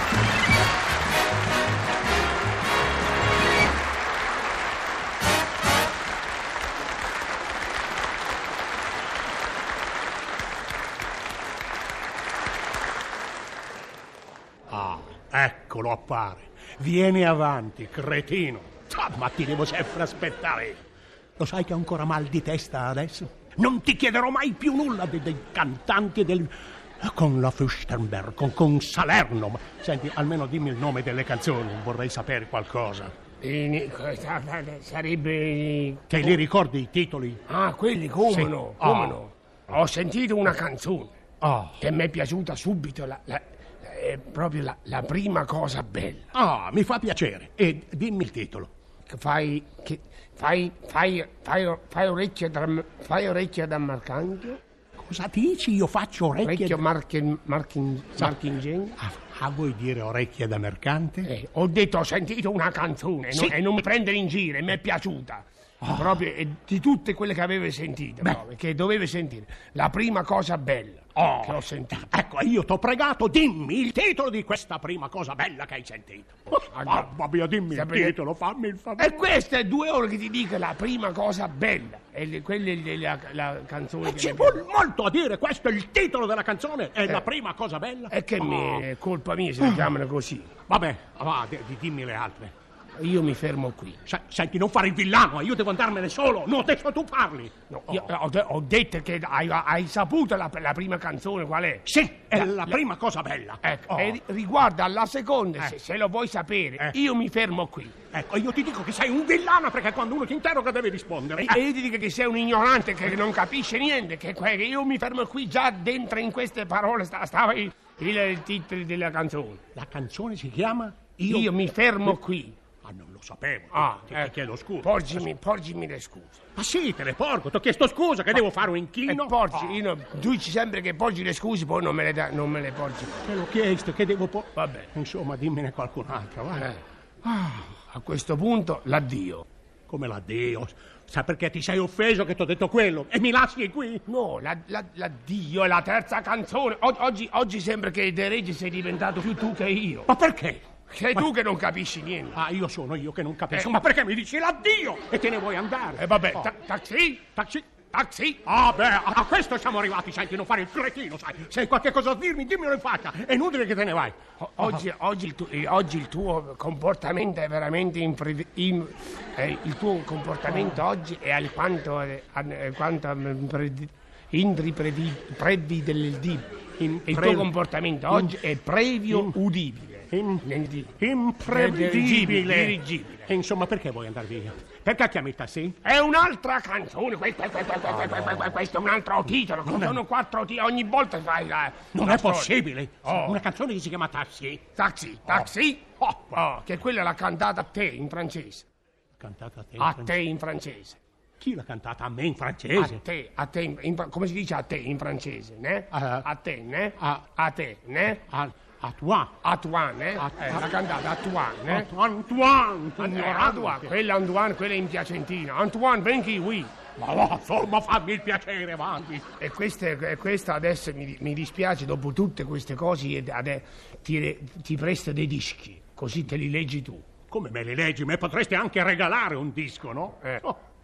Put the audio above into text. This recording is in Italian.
Ah, eccolo appare. Vieni avanti, cretino. Ah, Ma ti devo sempre aspettare. io. Lo sai che ho ancora mal di testa adesso? Non ti chiederò mai più nulla de- dei cantanti e del... eh, Con la Fustenberg, con, con Salerno. Ma, Senti, almeno dimmi il nome delle canzoni, vorrei sapere qualcosa. I- cosa- Sarebbe... Te li ricordi i titoli? Ah, quelli, come Sì. no, Ah. come no. Ho sentito una canzone Ah, che mi è piaciuta subito, la- la- è proprio la, la prima cosa bella. ah, mi fa piacere. E dimmi il titolo. Che fai, che fai, fai, fai, fai orecchio da, fai orecchio da marcangio, Cosa dici? Io faccio orecchie... orecchio marchen- marchen- marchingegno. Ah, ah, vuoi dire orecchie da mercante? Eh, ho detto, ho sentito una canzone Sì. Ah. no? e non prendere in giro, e mi è piaciuta. Proprio eh, di tutte quelle che avevo sentito, no? che dovevo sentire. La prima cosa bella Oh. che ho sentito. Ecco, io t'ho pregato, dimmi il titolo di questa prima cosa bella che hai sentito. Ah, no. Mamma mia, dimmi il Sapete- titolo, fammi il favore. E queste due ore che ti dico la prima cosa bella. E le- quella è le- la, la canzone Eh, Ci che mi è vuol molto a dire, questo è il titolo della canzone, è la prima cosa bella. E Eh. che mi- Oh, è colpa mia se la chiamano così. Vabbè, va, di- di- dimmi le altre. Io mi fermo qui. Se- senti, non fare il villano, eh, io devo andarmene solo. No, adesso tu parli. No, io- ho, de- ho detto che hai, hai saputo la, la prima canzone qual è. Sì, è la, prima cosa bella. Ecco, Oh, e ri- riguardo alla seconda, se, Eh. se lo vuoi sapere, Eh. io mi fermo qui. ecco, io ti dico che sei un villano perché quando uno ti interroga deve rispondere. E, e io ti dico che sei un ignorante che non capisce niente, che, que- che io mi fermo qui già dentro in queste parole sta- stava il, il- il titolo della canzone. La canzone si chiama Io, mi fermo qui. Ah, non lo sapevo. Ah, ti, ti ecco. chiedo scusa. Porgimi, porgimi le scuse. Ma sì, te le porgo, ti ho chiesto scusa, che devo fare un E inchino. Eh, porgi, Ah, io no- tu dici sempre che porgi le scuse, poi non me le, da- non me le porgi. più. Ah, te l'ho chiesto, che devo po- Vabbè. Insomma, dimmene qualcun'altra, va. Eh. A questo punto l'addio. Come la Dio. Sa perché ti sei offeso che ti ho detto quello? E mi lasci qui? No, la- la- l'addio è la terza canzone. O- oggi, oggi sembra che De Regi sei diventato più tu che io. Ma perché? Sei tu che non capisci niente. Ah, io sono io che non capisco. Eh. Ma perché mi dici l'addio e te ne vuoi andare? E Eh, vabbè, Oh, ta- taxi, taxi. taxi. Ah, beh, a, a questo siamo arrivati, senti, non fare il cretino, sai. Se hai qualche cosa da dirmi, dimmelo in faccia. È inutile che te ne vai. O- Oggi, oggi il tu- eh, oggi il tuo comportamento è veramente imprevi- im- eh, il tuo comportamento oggi è alquanto, eh, an- eh, quanto am- predi- indri previ, previ del di. In- il pre- tuo comportamento oggi è previo udibile. in- Nel di- Imprevedibile. Eh, Dirigibile. E Insomma, perché vuoi andare via? Perché chiami il taxi? È un'altra canzone, que- que- que- que- que- que- que- que- questo è un altro titolo, Non è- sono quattro titoli, ogni volta fai la... Non la è storia. possibile! Oh. Una canzone che si chiama Taxi, Taxi, taxi, oh, oh, che quella l'ha cantata a te in francese. cantata a te. in A fran- te in francese. Chi l'ha cantata a me in A francese? te, a te, in- in- come si dice a te in francese, ne? Ah. A te, ne? Ah. A te, ne? A, a toi! A toi, ne? A- Eh, a- l'ha cantata a toi, A ne? toi, Antoine! Eh, A ignorante. toi, quella Antoine, quella in Piacentina. Antoine, venchi qui. Ma va, insomma, fammi il piacere, vai! E questa, e questa adesso mi, mi dispiace, dopo tutte queste cose, io ade- ti, re- ti presto dei dischi, così te li leggi tu. Come me le leggi? Me potresti anche regalare un disco, no? Eh. Oh.